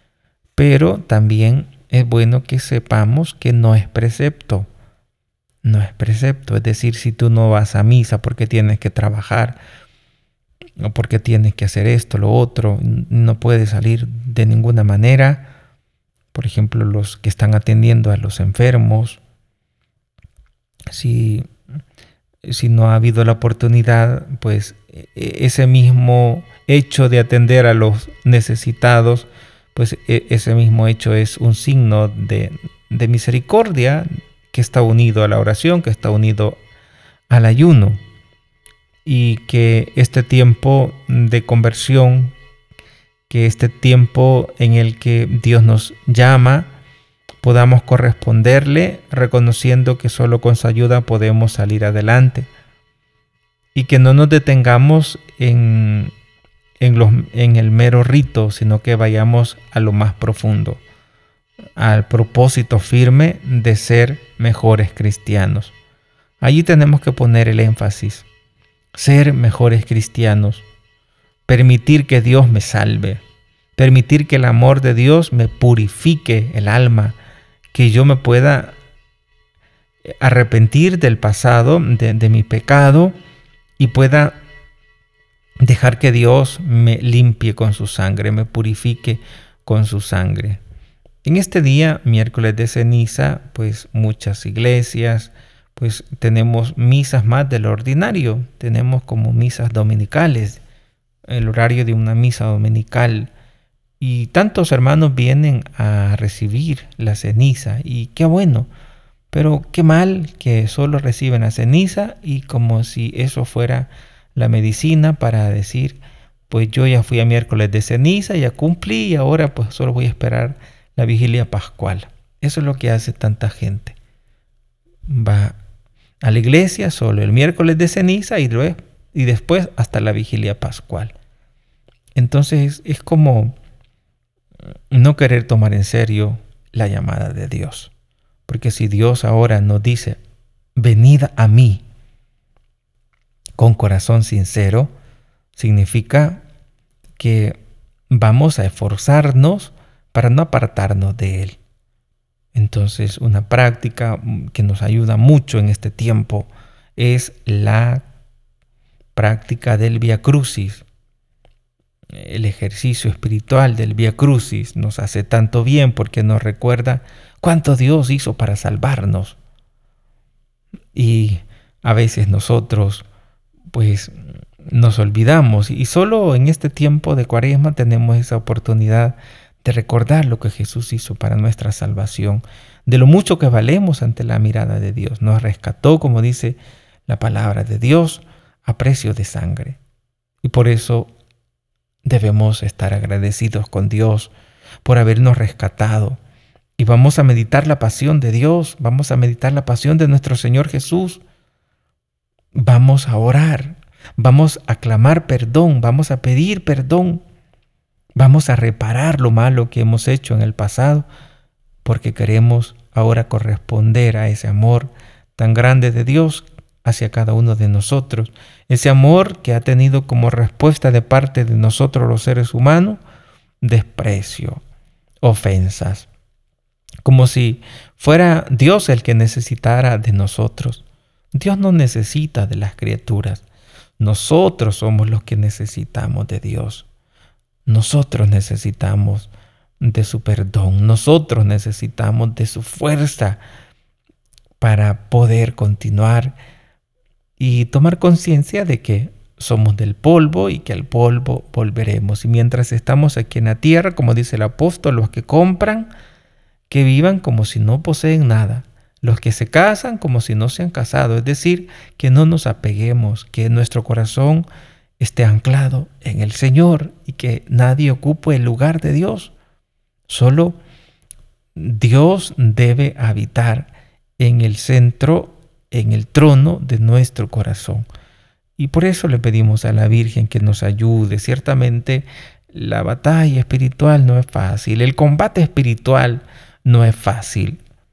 pero también es bueno que sepamos que no es precepto. No es precepto. Es decir, si tú no vas a misa porque tienes que trabajar porque tienes que hacer esto, lo otro, no puedes salir de ninguna manera. Por ejemplo, los que están atendiendo a los enfermos. Si, si no ha habido la oportunidad, pues e, ese mismo hecho de atender a los necesitados, pues e, ese mismo hecho es un signo de, misericordia que está unido a la oración, que está unido al ayuno y que este tiempo de conversión, que este tiempo en el que Dios nos llama, podamos corresponderle reconociendo que solo con su ayuda podemos salir adelante y que no nos detengamos en, en, el mero rito, sino que vayamos a lo más profundo, al propósito firme de ser mejores cristianos. Allí tenemos que poner el énfasis, ser mejores cristianos, permitir que Dios me salve, permitir que el amor de Dios me purifique el alma, que yo me pueda arrepentir del pasado, de, de mi pecado, y pueda dejar que Dios me limpie con su sangre, me purifique con su sangre. En este día, miércoles de ceniza, pues muchas iglesias, pues tenemos misas más de lo ordinario, tenemos como misas dominicales, el horario de una misa dominical. Y tantos hermanos vienen a recibir la ceniza y qué bueno, pero qué mal que solo reciben la ceniza y como si eso fuera la medicina para decir, pues yo ya fui a miércoles de ceniza, ya cumplí y ahora pues solo voy a esperar la vigilia pascual. Eso es lo que hace tanta gente. Va a la iglesia solo el miércoles de ceniza y, y después hasta la vigilia pascual. Entonces es como no querer tomar en serio la llamada de Dios. Porque si Dios ahora nos dice, venid a mí, con corazón sincero, significa que vamos a esforzarnos para no apartarnos de Él. Entonces, una práctica que nos ayuda mucho en este tiempo es la práctica del Via Crucis. El ejercicio espiritual del Via Crucis nos hace tanto bien porque nos recuerda cuánto Dios hizo para salvarnos. Y a veces nosotros pues nos olvidamos y solo en este tiempo de cuaresma tenemos esa oportunidad de recordar lo que Jesús hizo para nuestra salvación, de lo mucho que valemos ante la mirada de Dios. Nos rescató, como dice la palabra de Dios, a precio de sangre. Y por eso debemos estar agradecidos con Dios por habernos rescatado. Y vamos a meditar la pasión de Dios, vamos a meditar la pasión de nuestro Señor Jesús. Vamos a orar, vamos a clamar perdón, vamos a pedir perdón Vamos a reparar lo malo que hemos hecho en el pasado porque queremos ahora corresponder a ese amor tan grande de Dios hacia cada uno de nosotros. Ese amor que ha tenido como respuesta de parte de nosotros los seres humanos desprecio, ofensas, como si fuera Dios el que necesitara de nosotros. Dios no necesita de las criaturas, nosotros somos los que necesitamos de Dios. Nosotros necesitamos de su perdón, nosotros necesitamos de su fuerza para poder continuar y tomar conciencia de que somos del polvo y que al polvo volveremos. Y mientras estamos aquí en la tierra, como dice el apóstol, los que compran, que vivan como si no poseen nada. Los que se casan como si no se han casado. Es decir, que no nos apeguemos, que nuestro corazón esté anclado en el Señor y que nadie ocupe el lugar de Dios. Solo Dios debe habitar en el centro, en el trono de nuestro corazón. Y por eso le pedimos a la Virgen que nos ayude. Ciertamente la batalla espiritual no es fácil, el combate espiritual no es fácil,